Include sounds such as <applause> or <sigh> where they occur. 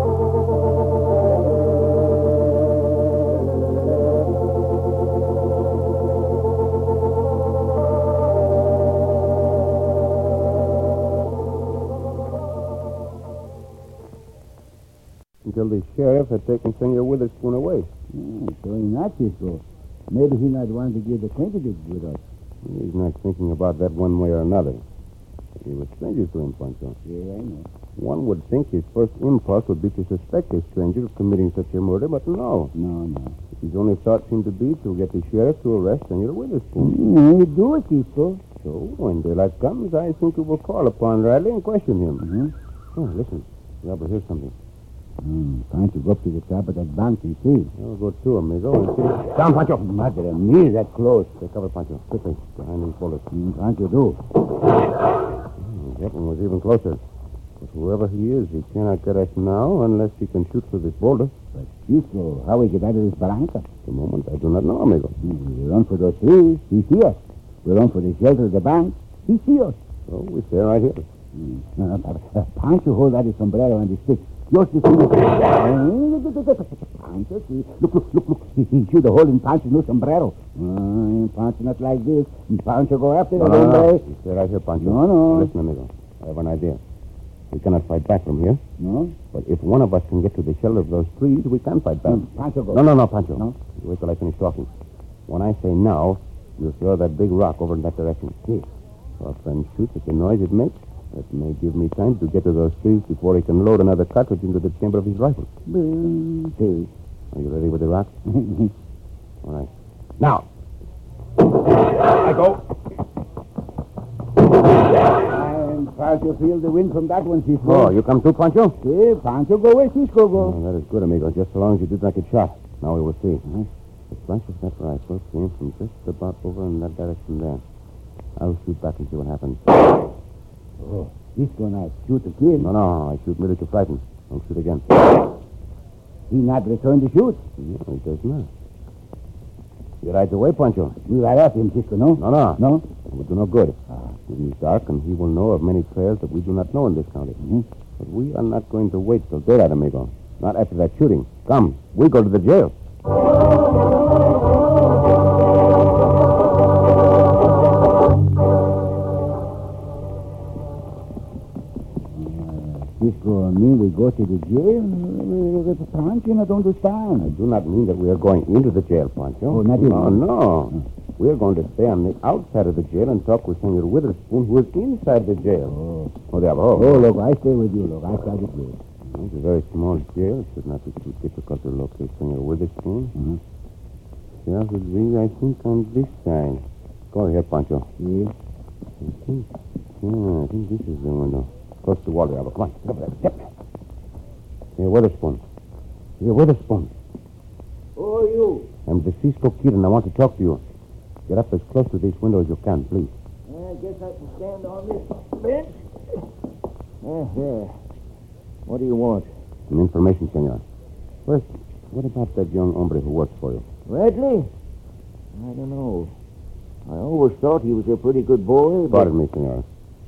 Until the sheriff had taken Senor Witherspoon away. Hmm, so he not Cisco. Maybe he not want to get acquainted with us. He's not thinking about that one way or another. He was strangers to him, Pancho. Yeah, I know. One would think his first impulse would be to suspect a stranger of committing such a murder, but no. No, no. His only thought seemed to be to get the sheriff to arrest Senor Witherspoon. Hmm, he do it, Cisco. So when daylight comes, I think we will call upon Riley and question him. Mhm. Oh, listen, Robert, here's something. Hmm, time to go up to the top of that bank and see. I'll go too, amigo, and see. Down, Pancho. Madre mia, that close. Take cover, Pancho, quickly, behind these bullets. Hmm, Pancho do. Hmm, That one was even closer. But whoever he is, he cannot get us now unless he can shoot through this boulder. But Cisco, how we get out of this barranca? At the moment, I do not know, amigo. Hmm, We run for those trees, he see us. We run for the shelter of the bank, he see us. Oh, So we stay right here. No, no, Papa. Uh, Pancho, hold out his sombrero and his stick. Yoshi, see. Pancho, see. Look, look, look, look. He, he shoot a hole in Pancho's new sombrero. Uh, Pancho, not like this. Pancho, go after Ah, the hombre. Stay right here, Pancho. No, no. Listen, amigo. I have an idea. We cannot fight back from here, No? but if one of us can get to the shelter of those trees, we can fight back. Um, Pancho, go. No, no, no, Pancho. No? You wait till I finish talking. When I say now, you throw that big rock over in that direction. See? Our friend shoots at the noise it makes. That may give me time to get to those trees before he can load another cartridge into the chamber of his rifle. Boom. See. Are you ready with the <laughs> rock? All right. Now. I go. And Pancho feel the wind from that one, Oh, Cisco. you come too, Pancho? See, Pancho, go where Cisco go. Oh, that is good, amigo. Just so long as you did not get shot. Now we will see. The flash of that rifle came from just about over in that direction there. I'll shoot back and see what happens. Cisco not shoot to kill. No, no, I shoot merely to frighten. Don't shoot again. He not return to shoot. No, he does not. He rides away, Pancho. You right after him, Cisco, no? No, no. No? Ah. It would do no good. It is dark, and he will know of many trails that we do not know in this county. Mm-hmm. But we are not going to wait till daylight, amigo. Not after that shooting. Come, we go to the jail. Cisco, mean we go to the jail? Uh, uh, Pancho, I I don't understand. Hmm, do not mean that we are going into the jail, Pancho. Oh, not in. No, no. We are going to stay on the outside of the jail and talk with Senor Witherspoon, who is inside the jail. Oh, diablo. Oh, look, I stay with you, look. I stay with you. It's a very small jail. It should not be too difficult to locate Senor Witherspoon. Mhm. Jail would be, I think, on this side. Go ahead, Pancho. See? I think, yeah, I think this is the window. Close to the wall, Diablo. Come on, get up there. Get up there. Senor Witherspoon. Senor Witherspoon. Who are you? I'm the Cisco Kid, and I want to talk to you. Get up as close to this window as you can, please. Uh, I guess I can stand on this bench. Yeah, there. Uh, What do you want? Some information, senor. First, what about that young hombre who works for you? Redley? I don't know. I always thought he was a pretty good boy, but... Pardon me, senor.